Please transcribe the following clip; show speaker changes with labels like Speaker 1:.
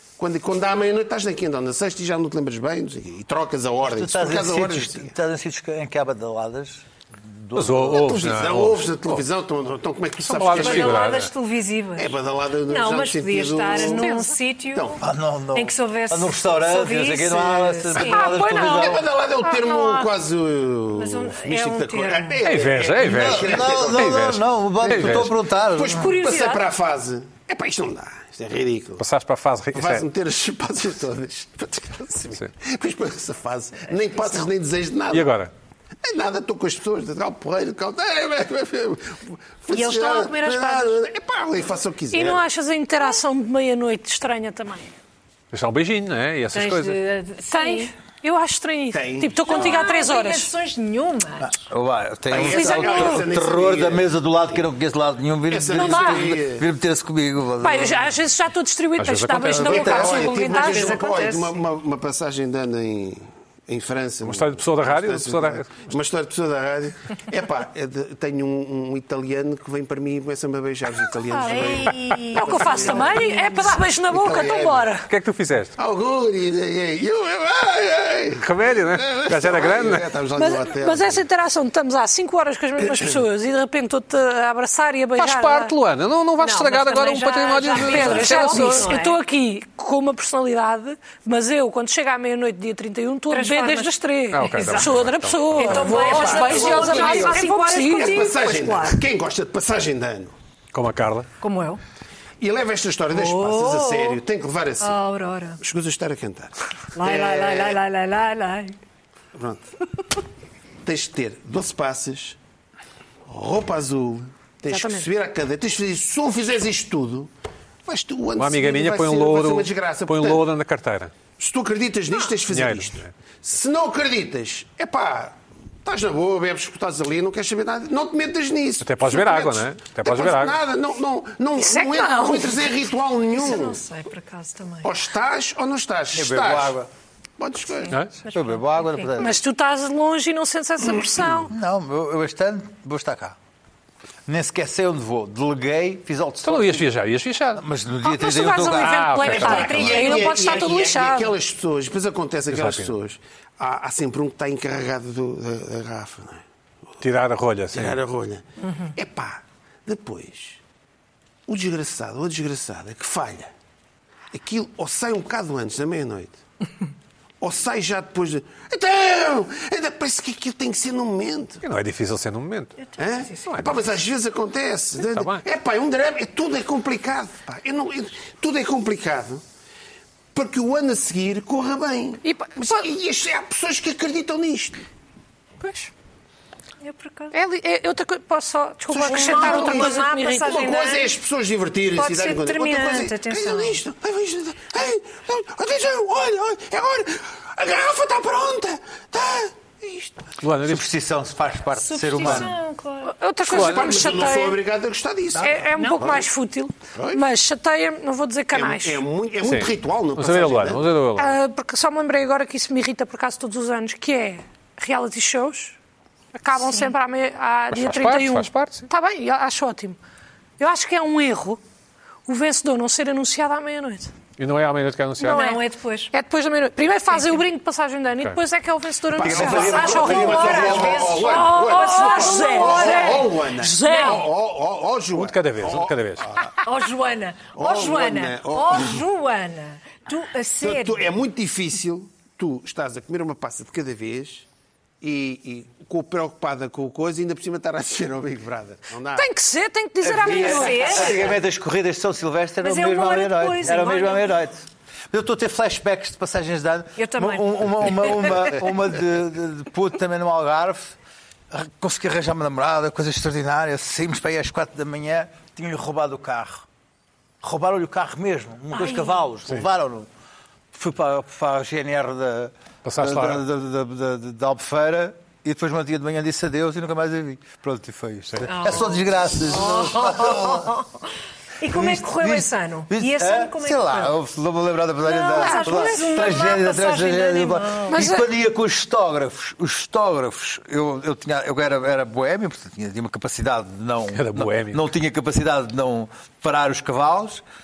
Speaker 1: Quando, quando dá à meia-noite, estás na quinta ou na sexta e já não te lembras bem, não sei o quê, e trocas a ordem.
Speaker 2: Tu
Speaker 1: Se
Speaker 2: estás em,
Speaker 1: trocas a ordem,
Speaker 2: sítios,
Speaker 1: não sei o quê.
Speaker 2: estás em sítios em que há badaladas. Do-
Speaker 3: Mas ou- ouves,
Speaker 1: televisão,
Speaker 3: não é?
Speaker 1: ouves na televisão, então, então como é que tu sabes
Speaker 3: baladas
Speaker 1: que é badalada?
Speaker 3: figurada.
Speaker 4: Badaladas televisivas.
Speaker 1: É badalada no
Speaker 4: Não,
Speaker 1: no
Speaker 4: mas podia
Speaker 1: sentido-
Speaker 4: estar num
Speaker 5: Não.
Speaker 4: sítio
Speaker 1: Não.
Speaker 2: Ah, não, não.
Speaker 4: em que soubesse.
Speaker 2: Ah, num restaurante, não sei o quê, não há
Speaker 4: soubisse-
Speaker 2: essas
Speaker 4: Sim.
Speaker 2: badaladas
Speaker 5: pois
Speaker 2: de
Speaker 5: não.
Speaker 1: É
Speaker 2: televisão.
Speaker 1: badalada é o
Speaker 5: Ah,
Speaker 1: termo
Speaker 5: não há.
Speaker 1: quase uh,
Speaker 4: Mas um- é
Speaker 1: místico
Speaker 4: um
Speaker 1: da coisa.
Speaker 4: termo.
Speaker 3: É inveja, é inveja.
Speaker 2: Não, não, não, não, não,
Speaker 3: É
Speaker 2: estou a
Speaker 3: inveja.
Speaker 2: perguntar.
Speaker 1: Depois
Speaker 4: Curiosidade.
Speaker 1: passei para a fase. É pá, isto não dá, isto é ridículo.
Speaker 3: Passaste para a fase rica.
Speaker 1: Vais meter as passas todas. Para descanso.
Speaker 3: Sim.
Speaker 1: Depois para essa fase. Nem passas, nem desejas de nada.
Speaker 3: E agora?
Speaker 1: É nada, estou com as pessoas, de cal porreiro, de cal. E
Speaker 4: eles estão a comer as passas.
Speaker 1: É pá, ali façam o que quiser.
Speaker 5: E não achas a interação de meia-noite estranha também?
Speaker 3: Deixar um beijinho, não é? E essas
Speaker 4: Tens
Speaker 3: coisas.
Speaker 4: de- de-
Speaker 5: Tens?
Speaker 4: Sim.
Speaker 5: Eu acho estranho isso.
Speaker 1: Tem.
Speaker 5: Tipo, estou contigo há três
Speaker 4: Não há
Speaker 5: horas.
Speaker 4: obrigações nenhuma.
Speaker 2: Vai, tem
Speaker 1: Ai,
Speaker 2: um
Speaker 1: essa-
Speaker 2: tal-
Speaker 1: essa
Speaker 2: o
Speaker 1: é nem
Speaker 2: terror
Speaker 1: sabia.
Speaker 2: da mesa do lado que eu não conheço de lado nenhum vir, vir,
Speaker 1: Essa
Speaker 5: nem
Speaker 2: vir-
Speaker 1: sabia.
Speaker 2: vir meter-se comigo.
Speaker 5: Pai, eu já- às vezes já estou distribuído,
Speaker 3: Às
Speaker 5: tens de
Speaker 3: vezes
Speaker 5: estar
Speaker 3: acontece.
Speaker 5: beijo na boca,
Speaker 1: Então, Olha, tipo,
Speaker 5: às
Speaker 1: tive
Speaker 5: vezes
Speaker 1: uma
Speaker 4: às
Speaker 1: vez
Speaker 4: vezes
Speaker 1: uma- olha,
Speaker 4: acontece.
Speaker 1: uma, uma- uma passagem de ano em, em França. Uma
Speaker 3: história de pessoa da rádio,
Speaker 1: Uma
Speaker 3: de pessoa da
Speaker 1: história, uma história de pessoa da rádio. Epá, é de- tenho um, um italiano que vem para mim e começa-me a beijar. Os italianos vêm.
Speaker 4: Ah, Ei,
Speaker 5: É o que eu faço também, é para dar beijo na boca, então bora.
Speaker 3: O que é que tu fizeste?
Speaker 1: Auguri, e- e- eu- eu- ai, ai.
Speaker 3: Remédio, não é? Já era grande.
Speaker 1: É, Estávamos lá
Speaker 5: Mas,
Speaker 1: no hotel.
Speaker 5: mas essa interação de estamos há cinco horas com as mesmas pessoas e de repente estou-te a abraçar e a beijar.
Speaker 3: Faz parte, Luana. Não, não vais
Speaker 4: Não,
Speaker 3: estragar
Speaker 4: mas
Speaker 3: agora
Speaker 4: também
Speaker 3: um
Speaker 4: já-
Speaker 3: património
Speaker 4: Tá já
Speaker 3: de
Speaker 4: Pedro,
Speaker 3: de
Speaker 5: Eu já
Speaker 4: Sim,
Speaker 3: pessoas.
Speaker 5: disse,
Speaker 4: não é?
Speaker 5: eu estou aqui com uma personalidade, mas eu, quando chega à meia-noite, dia 31, estou a beber
Speaker 4: Transformas-
Speaker 5: desde as três.
Speaker 3: Ah, ok, tá bem,
Speaker 5: Sou outra
Speaker 3: tá bem.
Speaker 5: pessoa.
Speaker 4: Então
Speaker 5: vou
Speaker 4: vai,
Speaker 5: aos
Speaker 4: vai,
Speaker 5: beijos e
Speaker 4: vai,
Speaker 5: aos
Speaker 4: vai,
Speaker 5: abraços,
Speaker 4: vai,
Speaker 5: assim
Speaker 4: vai,
Speaker 5: que
Speaker 4: vai,
Speaker 5: possível.
Speaker 4: vai,
Speaker 1: É
Speaker 4: vai,
Speaker 1: passagem de
Speaker 4: claro.
Speaker 1: ano. Quem gosta de passagem de ano
Speaker 3: Como a Carla.
Speaker 4: Como eu.
Speaker 1: e leva esta história das passas a sério, tem que levar a sério.
Speaker 4: Ah, Aurora.
Speaker 1: Escusa estar a cantar. É,
Speaker 4: Lai, lai, lai, lai, lai, lai, lai, lai.
Speaker 1: Pronto. tens de ter 12 passes, roupa azul, tens
Speaker 5: Exatamente.
Speaker 1: que subir à cadeira, tens de fazer isso. Se não fizeres isto tudo, vais tu, o ano
Speaker 3: Uma amiga
Speaker 1: seguinte
Speaker 3: minha
Speaker 1: vai
Speaker 3: põe um
Speaker 1: ser- vai ser
Speaker 3: louro,
Speaker 1: uma desgraça.
Speaker 3: põe um
Speaker 1: Portanto,
Speaker 3: louro na carteira.
Speaker 1: Se tu acreditas nisto, tens de fazer
Speaker 3: Dinheiro. é?
Speaker 1: isto. Se não acreditas, é pá. Estás na boa, bebes o que estás ali, não queres saber nada. Não te metas nisso.
Speaker 3: Até podes
Speaker 1: Se não
Speaker 3: beber
Speaker 1: te
Speaker 3: água,
Speaker 1: metes-
Speaker 3: não é? Até podes beber água.
Speaker 1: Nada, não, não, não,
Speaker 5: Isso é
Speaker 1: não,
Speaker 5: que
Speaker 1: entra-
Speaker 5: não. é
Speaker 1: não entras em ritual nenhum.
Speaker 4: Isso eu não sei, por acaso, também.
Speaker 1: Ou estás ou não estás.
Speaker 2: Eu bebo
Speaker 1: estás.
Speaker 2: água.
Speaker 1: Podes escolher.
Speaker 3: Não é?
Speaker 2: Eu bebo água, portanto.
Speaker 5: Mas tu estás longe e não sentes essa pressão.
Speaker 2: Não, eu, eu este ano vou estar cá. Nem sequer sei onde vou. Deleguei, fiz
Speaker 3: Então
Speaker 2: audição.
Speaker 3: não ias viajar, ias viajar.
Speaker 2: Mas no
Speaker 5: Ah,
Speaker 2: dia
Speaker 5: mas tu
Speaker 2: 31
Speaker 5: vais a
Speaker 2: estou
Speaker 5: um
Speaker 2: cá.
Speaker 3: Ah,
Speaker 5: evento
Speaker 3: ok,
Speaker 5: Black
Speaker 3: tá bem, tá
Speaker 5: Tie e aí não podes estar todo
Speaker 1: e- e- E
Speaker 5: lixado.
Speaker 1: aquelas pessoas, depois acontece aquelas
Speaker 3: Exato.
Speaker 1: pessoas, há, há sempre um que está encarregado do- da, da garrafa, não é?
Speaker 3: Tirar a rolha, assim. sim.
Speaker 1: Tirar a rolha.
Speaker 5: Uhum.
Speaker 1: É pá, depois, o desgraçado ou a desgraçada que falha, aquilo ou sai um bocado antes da meia-noite, ou sai já depois de. Então! Ainda parece que aquilo tem que ser no momento.
Speaker 3: E não é difícil ser no momento.
Speaker 1: Hã?
Speaker 3: não é
Speaker 1: Epá, mas às vezes acontece.
Speaker 3: Tá bem.
Speaker 1: É pá, é um drama. É, tudo é complicado. pá. Eu não- eu- tudo é complicado para que o ano a seguir corra bem.
Speaker 5: E pa-
Speaker 1: mas,
Speaker 5: pode-
Speaker 1: e isto- há pessoas que acreditam nisto.
Speaker 5: Pois.
Speaker 4: Eu, por acaso.
Speaker 5: É, li- é outra coisa. Posso só desculpa,
Speaker 1: Pessoas
Speaker 5: acrescentar
Speaker 1: que
Speaker 5: outra
Speaker 1: não
Speaker 5: coisa
Speaker 4: há
Speaker 5: que me irrita.
Speaker 4: passagem
Speaker 1: Uma
Speaker 4: não é?
Speaker 1: coisa é as pessoas divertirem-se
Speaker 4: Pode
Speaker 1: e darem
Speaker 4: ser
Speaker 1: conta. Outra coisa é.
Speaker 4: determinante,
Speaker 1: Acreditam
Speaker 4: atenção.
Speaker 1: nisto. Ai, vamos- ai, ai, Atenção, olha, olha, é agora. A garrafa está pronta. Está. É Isto.
Speaker 3: Luana, diz
Speaker 2: Superstição se faz parte de ser humano.
Speaker 4: Superstição, claro.
Speaker 5: Outra coisa que me
Speaker 1: Mas eu não sou
Speaker 5: chateia.
Speaker 1: obrigado a gostar disso.
Speaker 5: É, é um pouco mais fútil,
Speaker 1: Pois.
Speaker 5: mas chateia-me, não vou dizer
Speaker 1: É-
Speaker 5: canais.
Speaker 1: é muito, é
Speaker 3: Sim.
Speaker 1: muito ritual, não
Speaker 3: Vamos ver a Luana,
Speaker 1: é?
Speaker 3: vamos ver a Luana.
Speaker 5: Ah, porque só me lembrei agora que isso me irrita por acaso todos os anos, que é reality shows acabam sempre à, meia- à dia
Speaker 3: faz
Speaker 5: 31.
Speaker 3: parte, faz parte, sim.
Speaker 5: Está Tá bem, eu acho ótimo. Eu acho que é um erro o vencedor não ser anunciado à meia-noite.
Speaker 3: E não é à meia-noite que anunciar.
Speaker 4: Não é. depois.
Speaker 5: É depois da meia-noite. Primeiro fazem o brinde de passagem de ano e depois é que é o vencedor anunciado.
Speaker 2: faria-
Speaker 5: Acho horrível.
Speaker 4: faria-
Speaker 5: Ora,
Speaker 4: às vezes.
Speaker 1: Oh,
Speaker 5: Oh, oh,
Speaker 1: oh, oh,
Speaker 5: José,
Speaker 1: oh,
Speaker 5: José,
Speaker 1: Luana.
Speaker 5: José.
Speaker 1: Oh, oh, oh, João.
Speaker 3: Um de cada vez, um de cada vez.
Speaker 4: Ó Joana, ó
Speaker 1: Oh,
Speaker 4: Joana,
Speaker 1: Joana,
Speaker 4: ó
Speaker 1: oh. Então,
Speaker 4: Joana. Tu, a
Speaker 1: Tu- tu-
Speaker 4: sério.
Speaker 1: é muito difícil tu estás a comer uma passa de cada vez e, e com, preocupada com o coisa, ainda por cima estar a assistir ao Big Brother. Não dá.
Speaker 5: Tem que ser, tem que dizer à meia-noite.
Speaker 2: Antigamente as corridas de São Silvestre eram
Speaker 4: Mas é uma
Speaker 2: mesmo à
Speaker 4: hora
Speaker 2: meia-noite.
Speaker 4: depois,
Speaker 2: Era
Speaker 4: agora
Speaker 2: mesmo à
Speaker 4: não.
Speaker 2: meia-noite. Mas Eu estou a ter flashbacks de passagens de ano.
Speaker 4: Eu também.
Speaker 2: Uma, uma, uma, uma, uma de, de, de puto também no Algarve. Ar- Consegui arranjar uma namorada, coisa extraordinária. Saímos para aí às quatro da manhã, tinham-lhe roubado o carro. Roubaram-lhe o carro mesmo, um dos
Speaker 4: Ai.
Speaker 2: cavalos, levaram-no. Fui para, para a GNR da,
Speaker 3: Passaste
Speaker 2: da,
Speaker 3: lá.
Speaker 2: da, da, da- da- da Albufeira e depois no outro dia de manhã disse adeus e nunca mais a vi. Pronto, e foi isto.
Speaker 4: Ah.
Speaker 2: É só desgraças.
Speaker 4: Oh, E como é que correu
Speaker 2: Viste?
Speaker 4: esse ano?
Speaker 2: Viste?
Speaker 4: E esse
Speaker 2: Ah,
Speaker 4: ano como é que
Speaker 2: Sei lá,
Speaker 4: correu?
Speaker 2: eu não me lembro da passagem
Speaker 4: Não, mas
Speaker 2: da
Speaker 4: às vezes uma má
Speaker 2: tragédia, da
Speaker 4: passagem de
Speaker 2: tragédia.
Speaker 4: animal.
Speaker 5: Mas
Speaker 2: e
Speaker 5: é-
Speaker 2: quando ia com os fotógrafos, os fotógrafos, eu, eu, tinha, eu era, era boémio, portanto tinha, tinha uma capacidade de não.
Speaker 3: Era
Speaker 2: não-
Speaker 3: boémio.
Speaker 2: Não, tinha capacidade de não parar os cavalos.